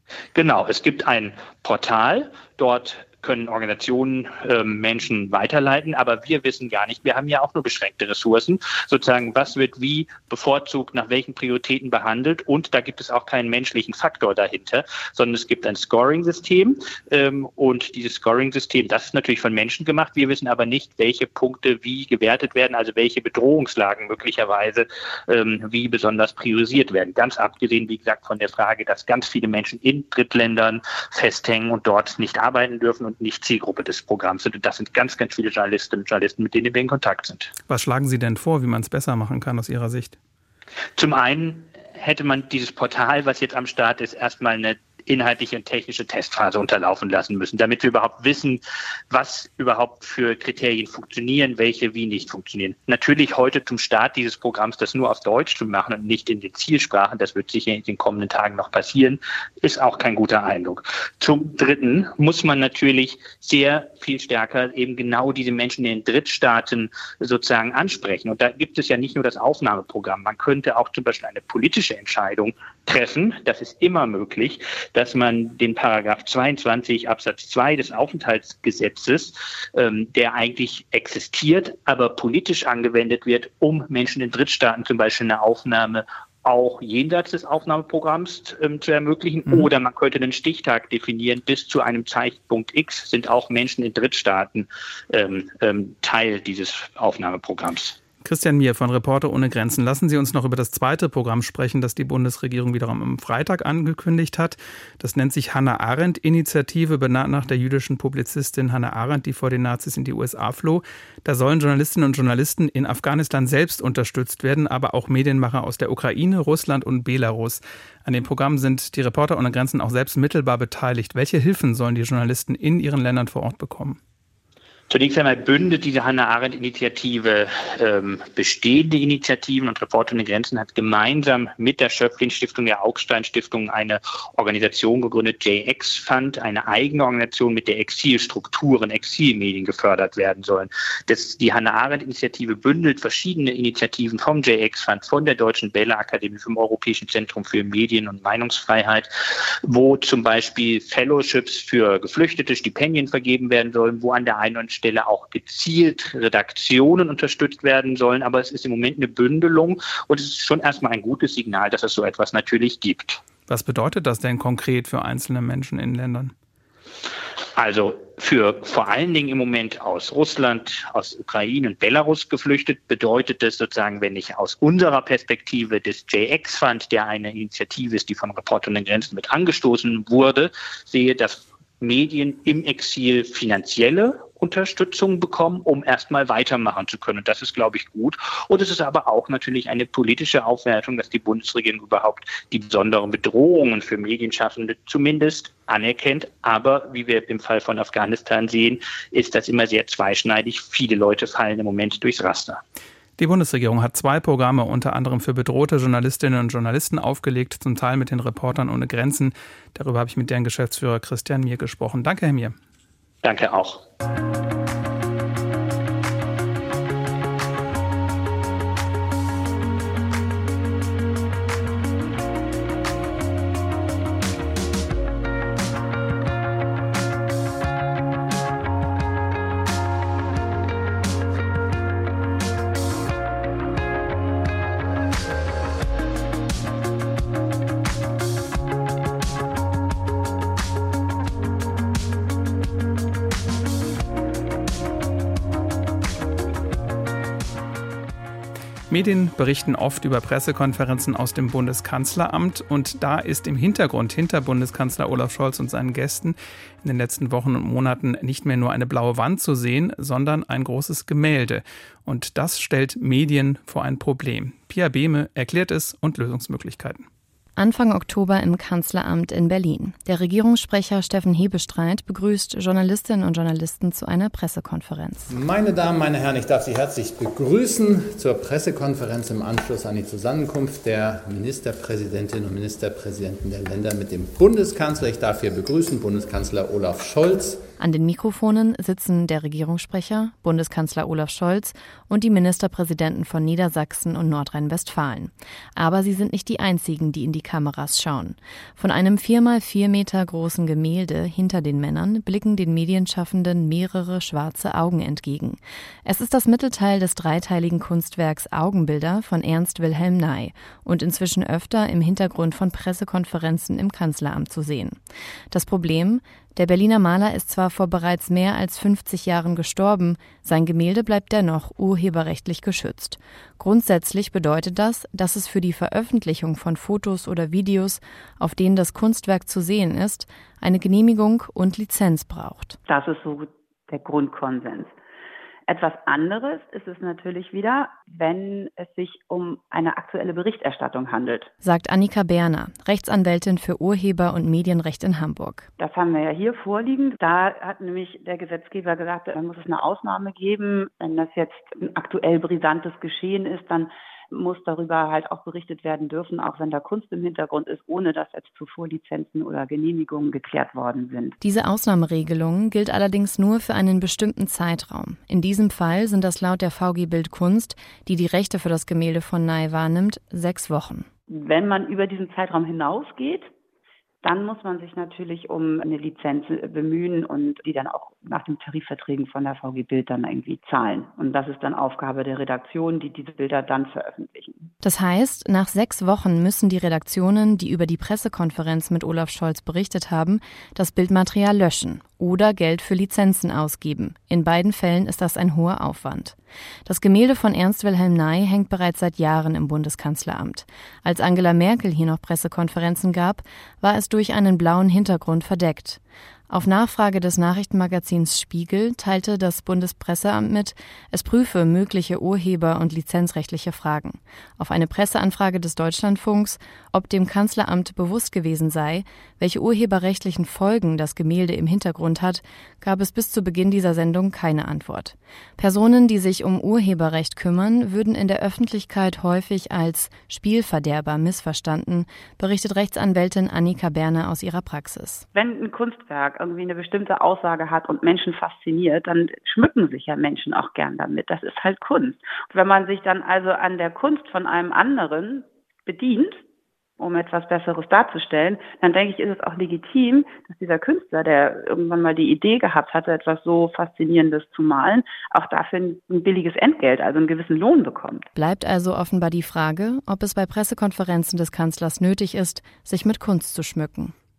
Genau, es gibt ein Portal, dort können Organisationen äh, Menschen weiterleiten, aber wir wissen gar nicht, wir haben ja auch nur beschränkte Ressourcen, sozusagen, was wird wie bevorzugt, nach welchen Prioritäten behandelt? Und da gibt es auch keinen menschlichen Faktor dahinter, sondern es gibt ein Scoring-System. Ähm, und dieses Scoring-System, das ist natürlich von Menschen gemacht, wir wissen aber nicht, welche Punkte wie gewertet werden, also welche Bedrohungslagen möglicherweise ähm, wie besonders priorisiert werden. Ganz abgesehen, wie gesagt, von der Frage, dass ganz viele Menschen in Drittländern festhängen und dort nicht arbeiten dürfen und nicht Zielgruppe des Programms sind. Und das sind ganz, ganz viele Journalistinnen und Journalisten, mit denen wir in Kontakt sind. Was schlagen Sie denn vor, wie man es besser machen kann aus Ihrer Sicht? Zum einen hätte man dieses Portal, was jetzt am Start ist, erstmal eine inhaltliche und technische Testphase unterlaufen lassen müssen, damit wir überhaupt wissen, was überhaupt für Kriterien funktionieren, welche wie nicht funktionieren. Natürlich heute zum Start dieses Programms das nur auf Deutsch zu machen und nicht in den Zielsprachen, das wird sicher in den kommenden Tagen noch passieren, ist auch kein guter Eindruck. Zum Dritten muss man natürlich sehr viel stärker eben genau diese Menschen in den Drittstaaten sozusagen ansprechen. Und da gibt es ja nicht nur das Aufnahmeprogramm. Man könnte auch zum Beispiel eine politische Entscheidung treffen. Das ist immer möglich, dass man den Paragraph 22 Absatz 2 des Aufenthaltsgesetzes, ähm, der eigentlich existiert, aber politisch angewendet wird, um Menschen in Drittstaaten zum Beispiel eine Aufnahme auch jenseits des Aufnahmeprogramms ähm, zu ermöglichen. Mhm. Oder man könnte einen Stichtag definieren, bis zu einem Zeitpunkt X sind auch Menschen in Drittstaaten ähm, ähm, Teil dieses Aufnahmeprogramms. Christian Mier von Reporter ohne Grenzen. Lassen Sie uns noch über das zweite Programm sprechen, das die Bundesregierung wiederum am Freitag angekündigt hat. Das nennt sich Hannah Arendt Initiative, benannt nach der jüdischen Publizistin Hannah Arendt, die vor den Nazis in die USA floh. Da sollen Journalistinnen und Journalisten in Afghanistan selbst unterstützt werden, aber auch Medienmacher aus der Ukraine, Russland und Belarus. An dem Programm sind die Reporter ohne Grenzen auch selbst mittelbar beteiligt. Welche Hilfen sollen die Journalisten in ihren Ländern vor Ort bekommen? Zunächst einmal bündet diese Hannah Arendt-Initiative ähm, bestehende Initiativen und Reporter ohne Grenzen hat gemeinsam mit der Schöpflin-Stiftung, der Augstein-Stiftung eine Organisation gegründet, JX Fund, eine eigene Organisation, mit der Exilstrukturen, Exilmedien gefördert werden sollen. Das, die Hannah Arendt-Initiative bündelt verschiedene Initiativen vom JX Fund, von der Deutschen Bälle Akademie, vom Europäischen Zentrum für Medien- und Meinungsfreiheit, wo zum Beispiel Fellowships für Geflüchtete, Stipendien vergeben werden sollen, wo an der einen Stelle auch gezielt Redaktionen unterstützt werden sollen. Aber es ist im Moment eine Bündelung und es ist schon erstmal ein gutes Signal, dass es so etwas natürlich gibt. Was bedeutet das denn konkret für einzelne Menschen in Ländern? Also für vor allen Dingen im Moment aus Russland, aus Ukraine und Belarus geflüchtet, bedeutet das sozusagen, wenn ich aus unserer Perspektive des JX Fund, der eine Initiative ist, die von Reportern den Grenzen mit angestoßen wurde, sehe, dass Medien im Exil finanzielle Unterstützung bekommen, um erstmal weitermachen zu können. Und das ist, glaube ich, gut. Und es ist aber auch natürlich eine politische Aufwertung, dass die Bundesregierung überhaupt die besonderen Bedrohungen für Medienschaffende zumindest anerkennt. Aber wie wir im Fall von Afghanistan sehen, ist das immer sehr zweischneidig. Viele Leute fallen im Moment durchs Raster. Die Bundesregierung hat zwei Programme unter anderem für bedrohte Journalistinnen und Journalisten aufgelegt, zum Teil mit den Reportern ohne Grenzen. Darüber habe ich mit deren Geschäftsführer Christian Mier gesprochen. Danke, Herr Mier. Danke auch. Medien berichten oft über Pressekonferenzen aus dem Bundeskanzleramt und da ist im Hintergrund hinter Bundeskanzler Olaf Scholz und seinen Gästen in den letzten Wochen und Monaten nicht mehr nur eine blaue Wand zu sehen, sondern ein großes Gemälde. Und das stellt Medien vor ein Problem. Pia Behme erklärt es und Lösungsmöglichkeiten. Anfang Oktober im Kanzleramt in Berlin. Der Regierungssprecher Steffen Hebestreit begrüßt Journalistinnen und Journalisten zu einer Pressekonferenz. Meine Damen, meine Herren, ich darf Sie herzlich begrüßen zur Pressekonferenz im Anschluss an die Zusammenkunft der Ministerpräsidentinnen und Ministerpräsidenten der Länder mit dem Bundeskanzler. Ich darf hier begrüßen Bundeskanzler Olaf Scholz, an den Mikrofonen sitzen der Regierungssprecher, Bundeskanzler Olaf Scholz und die Ministerpräsidenten von Niedersachsen und Nordrhein-Westfalen. Aber sie sind nicht die einzigen, die in die Kameras schauen. Von einem viermal vier Meter großen Gemälde hinter den Männern blicken den Medienschaffenden mehrere schwarze Augen entgegen. Es ist das Mittelteil des dreiteiligen Kunstwerks Augenbilder von Ernst Wilhelm Ney und inzwischen öfter im Hintergrund von Pressekonferenzen im Kanzleramt zu sehen. Das Problem, der Berliner Maler ist zwar vor bereits mehr als 50 Jahren gestorben, sein Gemälde bleibt dennoch urheberrechtlich geschützt. Grundsätzlich bedeutet das, dass es für die Veröffentlichung von Fotos oder Videos, auf denen das Kunstwerk zu sehen ist, eine Genehmigung und Lizenz braucht. Das ist so der Grundkonsens. Etwas anderes ist es natürlich wieder, wenn es sich um eine aktuelle Berichterstattung handelt. Sagt Annika Berner, Rechtsanwältin für Urheber- und Medienrecht in Hamburg. Das haben wir ja hier vorliegen. Da hat nämlich der Gesetzgeber gesagt, da muss es eine Ausnahme geben. Wenn das jetzt ein aktuell brisantes Geschehen ist, dann muss darüber halt auch berichtet werden dürfen, auch wenn da Kunst im Hintergrund ist, ohne dass jetzt zuvor Lizenzen oder Genehmigungen geklärt worden sind. Diese Ausnahmeregelung gilt allerdings nur für einen bestimmten Zeitraum. In diesem Fall sind das laut der VG Bild Kunst, die die Rechte für das Gemälde von Ney wahrnimmt, sechs Wochen. Wenn man über diesen Zeitraum hinausgeht, dann muss man sich natürlich um eine Lizenz bemühen und die dann auch nach den Tarifverträgen von der VG Bild dann irgendwie zahlen. Und das ist dann Aufgabe der Redaktion, die diese Bilder dann veröffentlichen. Das heißt, nach sechs Wochen müssen die Redaktionen, die über die Pressekonferenz mit Olaf Scholz berichtet haben, das Bildmaterial löschen oder Geld für Lizenzen ausgeben. In beiden Fällen ist das ein hoher Aufwand. Das Gemälde von Ernst Wilhelm Ney hängt bereits seit Jahren im Bundeskanzleramt. Als Angela Merkel hier noch Pressekonferenzen gab, war es durch einen blauen Hintergrund verdeckt. Auf Nachfrage des Nachrichtenmagazins Spiegel teilte das Bundespresseamt mit, es prüfe mögliche Urheber- und lizenzrechtliche Fragen. Auf eine Presseanfrage des Deutschlandfunks, ob dem Kanzleramt bewusst gewesen sei, welche urheberrechtlichen Folgen das Gemälde im Hintergrund hat, gab es bis zu Beginn dieser Sendung keine Antwort. Personen, die sich um Urheberrecht kümmern, würden in der Öffentlichkeit häufig als Spielverderber missverstanden, berichtet Rechtsanwältin Annika Berner aus ihrer Praxis. Wenn ein Kunstwerk irgendwie eine bestimmte Aussage hat und Menschen fasziniert, dann schmücken sich ja Menschen auch gern damit. Das ist halt Kunst. Und wenn man sich dann also an der Kunst von einem anderen bedient, um etwas Besseres darzustellen, dann denke ich, ist es auch legitim, dass dieser Künstler, der irgendwann mal die Idee gehabt hatte, etwas so Faszinierendes zu malen, auch dafür ein billiges Entgelt, also einen gewissen Lohn bekommt. Bleibt also offenbar die Frage, ob es bei Pressekonferenzen des Kanzlers nötig ist, sich mit Kunst zu schmücken.